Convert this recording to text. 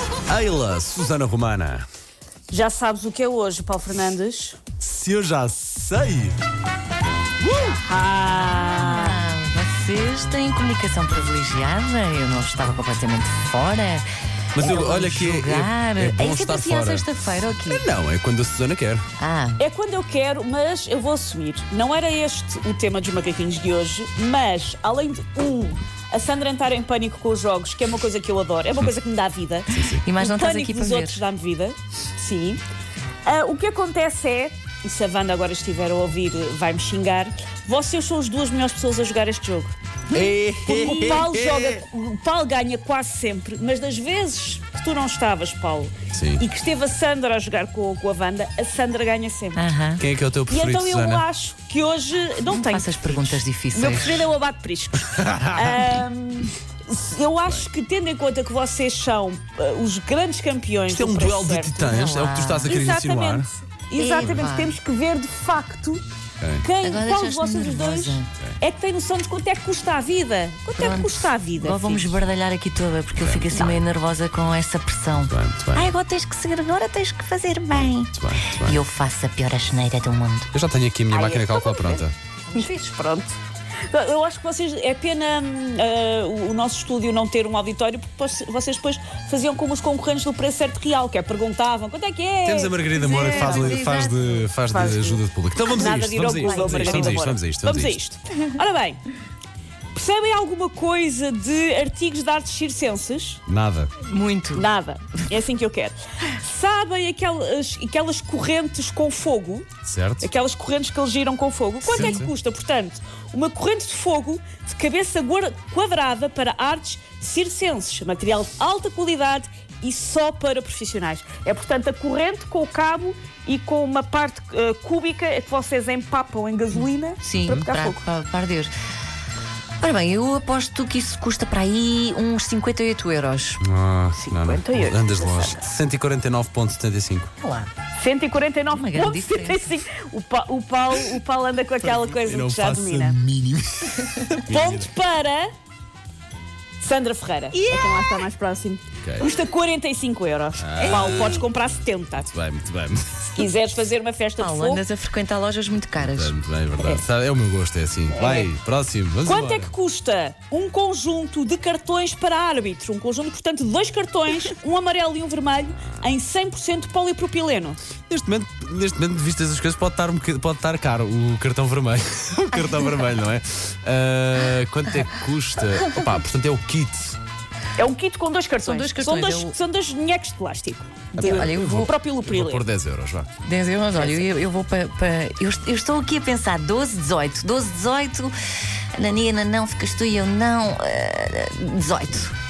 Ayla, Susana Romana. Já sabes o que é hoje, Paulo Fernandes? Se eu já sei. Ah, vocês têm comunicação privilegiada? Eu não estava completamente fora. Mas eu- Então olha vamos que é- jogar. é- é bom Isso estar para ti à fora. sexta-feira ou aqui? Não, é quando a Susana quer. Ah, É quando eu quero, mas eu vou assumir. Não era este o tema dos macaquinhos de hoje, mas além de um, a Sandra entrar em pânico com os jogos, que é uma coisa que eu adoro, é uma coisa que me dá vida. e mais não o estás pânico aqui para dos ver. outros dá-me vida. Sim. Ah, o que acontece é, e se a Wanda agora estiver a ouvir, vai-me xingar, vocês são as duas melhores pessoas a jogar este jogo. O é, Paulo joga, o Paulo ganha quase sempre, mas das vezes que tu não estavas, Paulo, Sim. e que esteve a Sandra a jogar com, com a Wanda, a Sandra ganha sempre. Aham. Quem é que é o teu e preferido, então eu Susana? acho que hoje não, Ah. Não tem. faças perguntas O meu difíceis. preferido é o abate prisco. Ahm, eu acho que tendo em conta que vocês são ah, os grandes campeões Isto é do um preço duelo de certo, titãs, é o que tu estás a querer insinuar. Exatamente. Exatamente. Epá. Temos que ver de facto quem, Agora qual de deixaste-me vocês os dois nervosa. é que tem noção de quanto é que custa a vida. Quanto é que Pronto. custa a vida? Agora vamos filhos? bardalhar aqui toda, porque eu fico assim meio nervosa com essa pressão. Muito bem, muito bem, Ai, agora tens que seguir, agora tens que fazer bem. muito bem, muito bem. E Eu... eu faço a pior asneira do mundo. já tenho aqui a minha Ai, máquina de eu- cálculo pronta. Fiz, pronto. Eu acho que vocês. É pena hum, ah, o- o nosso estúdio não ter um auditório, porque depois- vocês depois faziam como os concorrentes do preço certo real, que é perguntavam quanto é que é. Temos a Margarida Moura que faz, exato. faz de, faz de Faz de- ajuda de público. Então vamos a Nada isto, de ir ao vamos a isto, Google, vamos a isto, Margarida vamos a isto, Moura. vamos a isto. Vamos a isto. Vamos a isto. Ora bem, percebem alguma coisa de artigos de artes circenses? Nada. Muito. Nada. É assim que eu quero. Sabem aquelas, aquelas correntes com fogo? Certo? Aquelas correntes que eles giram com fogo. Quanto é Sim. que custa, portanto, uma corrente de fogo de cabeça guar- quadrada para artes circenses? Material de alta qualidade e só para profissionais. É, portanto, a corrente com o cabo e com uma parte eh, cúbica que vocês empapam em gasolina Sim, para pegar fogo. para, para Deus. Ora bem, eu aposto que isso custa para aí uns 58 euros. Ah, não, não. 58, Andas longe. 149,75. Olha lá. Uma grande 149,75. O, pa, o, Paulo, o Paulo anda com aquela coisa que já domina. mínimo. Ponto para Sandra Ferreira. É quem lá está mais próximo. Ok. Ah. Custa 45 euros. Paulo, podes comprar 70. Muito bem, muito bem. Muito Se quiseres fazer uma festa de Paulo, fogo. andas a frequentar lojas muito caras. bem, muito bem, é verdade. Sabe, É o meu gosto, é assim. Vai, próximo. Vamos Quanto embora. é que custa um conjunto de cartões para árbitro? Um conjunto, portanto, de dois cartões, um amarelo e um vermelho, em 100% polipropileno. Neste momento, neste momento, vistas as coisas, pode estar, um bocad- pode estar caro o cartão vermelho. o cartão vermelho, não é? Ah, quanto é que custa? Opa, portanto, é o kit. É um kit com dois cartões. São dois cartões, São é o- dois, são dois nheques de plástico. Olha, eu vou- O próprio Vou pôr luprileno. 10 euros, vá. 10 euros, olha, eu, eu vou para. para- eu, est- eu estou aqui a pensar 12, 18. 12, 18. Naniana, não, ficas tu e eu não. eh, 18.